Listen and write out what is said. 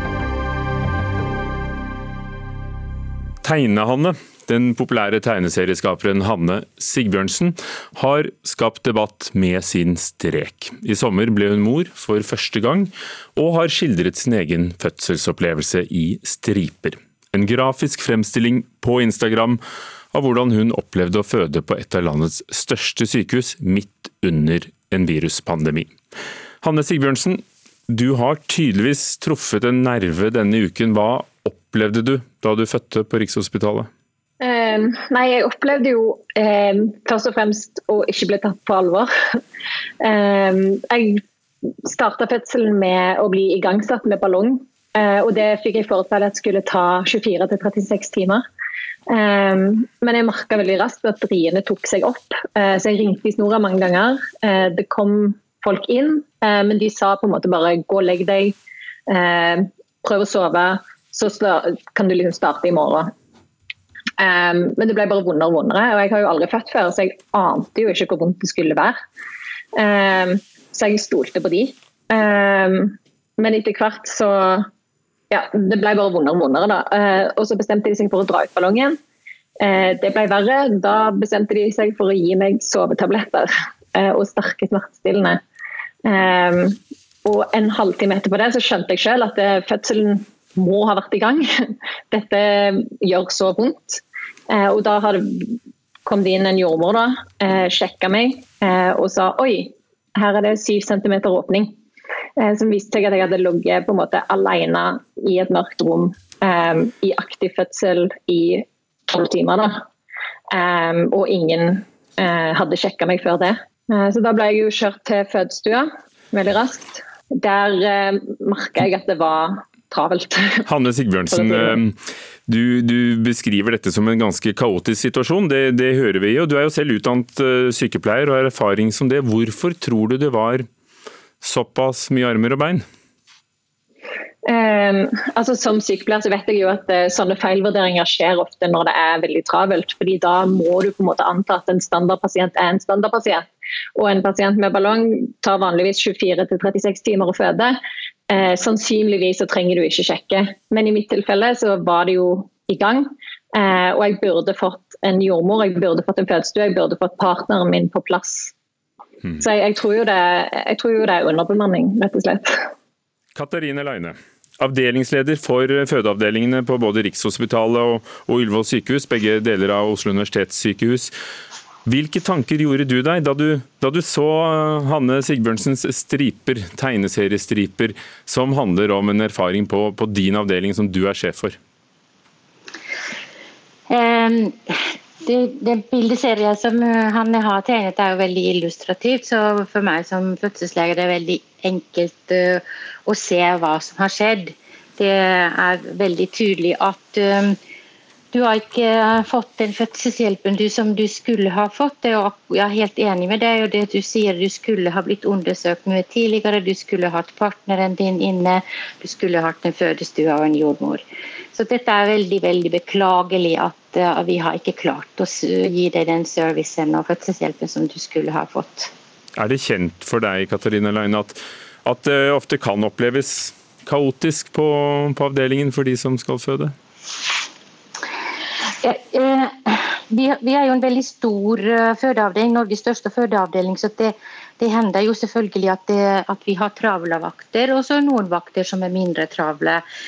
Tegnehanne, den populære tegneserieskaperen Hanne Sigbjørnsen, har skapt debatt med sin strek. I sommer ble hun mor for første gang, og har skildret sin egen fødselsopplevelse i striper. En grafisk fremstilling på Instagram av hvordan hun opplevde å føde på et av landets største sykehus midt under en viruspandemi. Hanne Sigbjørnsen, du har tydeligvis truffet en nerve denne uken. Hva opplevde du da du fødte på Rikshospitalet? Um, nei, jeg opplevde jo um, først og fremst å ikke bli tatt på alvor. um, jeg starta fødselen med å bli igangsatt med ballong. Uh, og det fikk jeg forutsatt at skulle ta 24-36 timer. men jeg merka veldig raskt at riene tok seg opp, uh, så jeg ringte i snora mange ganger. Uh, det kom folk inn, men de sa på en måte bare 'gå og legg deg', prøv å sove, så kan du liksom starte i morgen. Um, men det ble bare vondere og vondere. Og jeg har jo aldri født før, så jeg ante jo ikke hvor vondt det skulle være. Um, så jeg stolte på de. Um, men etter hvert så Ja, det ble bare vondere og vondere, da. Uh, og så bestemte de seg for å dra ut ballongen. Uh, det ble verre. Da bestemte de seg for å gi meg sovetabletter uh, og sterke smertestillende. og en halvtime etterpå det så skjønte jeg selv at fødselen må ha vært i gang. Dette gjør så vondt. Eh, og da kom det inn en jordmor, da, eh, sjekka meg eh, og sa oi, her er det syv centimeter åpning. Som viste seg at jeg hadde ligget på en måte alene i et mørkt rom i aktiv fødsel i tolv timer. da. Og ingen hadde sjekka meg før det. Så da ble jeg jo kjørt til fødestua veldig raskt. Der merka jeg at det var travelt. Hanne Sigbjørnsen, eh, du, du, beskriver dette som en ganske kaotisk situasjon. Det, det hører vi jo. Du er jo selv utdannet eh, sykepleier og har erfaring som det. Hvorfor tror du det var såpass mye armer og bein? Um, altså Som sykepleier så vet jeg jo at uh, sånne feilvurderinger skjer ofte når det er veldig travelt. fordi Da må du på en måte anta at en standardpasient er en standardpasient. Og en pasient med ballong tar vanligvis 24-36 timer å føde. Eh, sannsynligvis så trenger du ikke sjekke, men i mitt tilfelle så var det jo i gang. Eh, og jeg burde fått en jordmor, jeg burde fått en fødestue, jeg burde fått partneren min på plass. Hmm. Så jeg, jeg, tror det, jeg, tror jo det, er underbemanning, rett og slett. Katarine Leine, avdelingsleder for fødeavdelingene på både Rikshospitalet og, og Ullevål sykehus, begge deler av Oslo universitetssykehus. Hvilke tanker gjorde du deg da du, da du så eh, Hanne Sigbjørnsens striper, tegneseriestriper, som handler om en erfaring på, på din avdeling som du er sjef for? Um, det, det bildeserien som eh, Hanne har tegnet er jo veldig illustrativt. Så for meg som fødselslege er det veldig enkelt uh, å se hva som har skjedd. Det er veldig tydelig at um, du har ikke fått den fødselshjelpen du, som du skulle ha fått. Jeg er helt enig med deg. og det Du sier du skulle ha blitt undersøkt mye tidligere. Du skulle hatt partneren din inne. Du skulle hatt en fødestue og en jordmor. Så dette er veldig veldig beklagelig at uh, vi har ikke klart å gi deg den servicen og fødselshjelpen som du skulle ha fått. Er det kjent for deg Katarina Leine, at, at det ofte kan oppleves kaotisk på, på avdelingen for de som skal føde? Eh, vi, er jo en veldig stor eh, fødeavdeling, Norges største fødeavdeling. så det, det hender jo selvfølgelig at, det, at, vi har travle vakter, og så noen vakter som er mindre travle.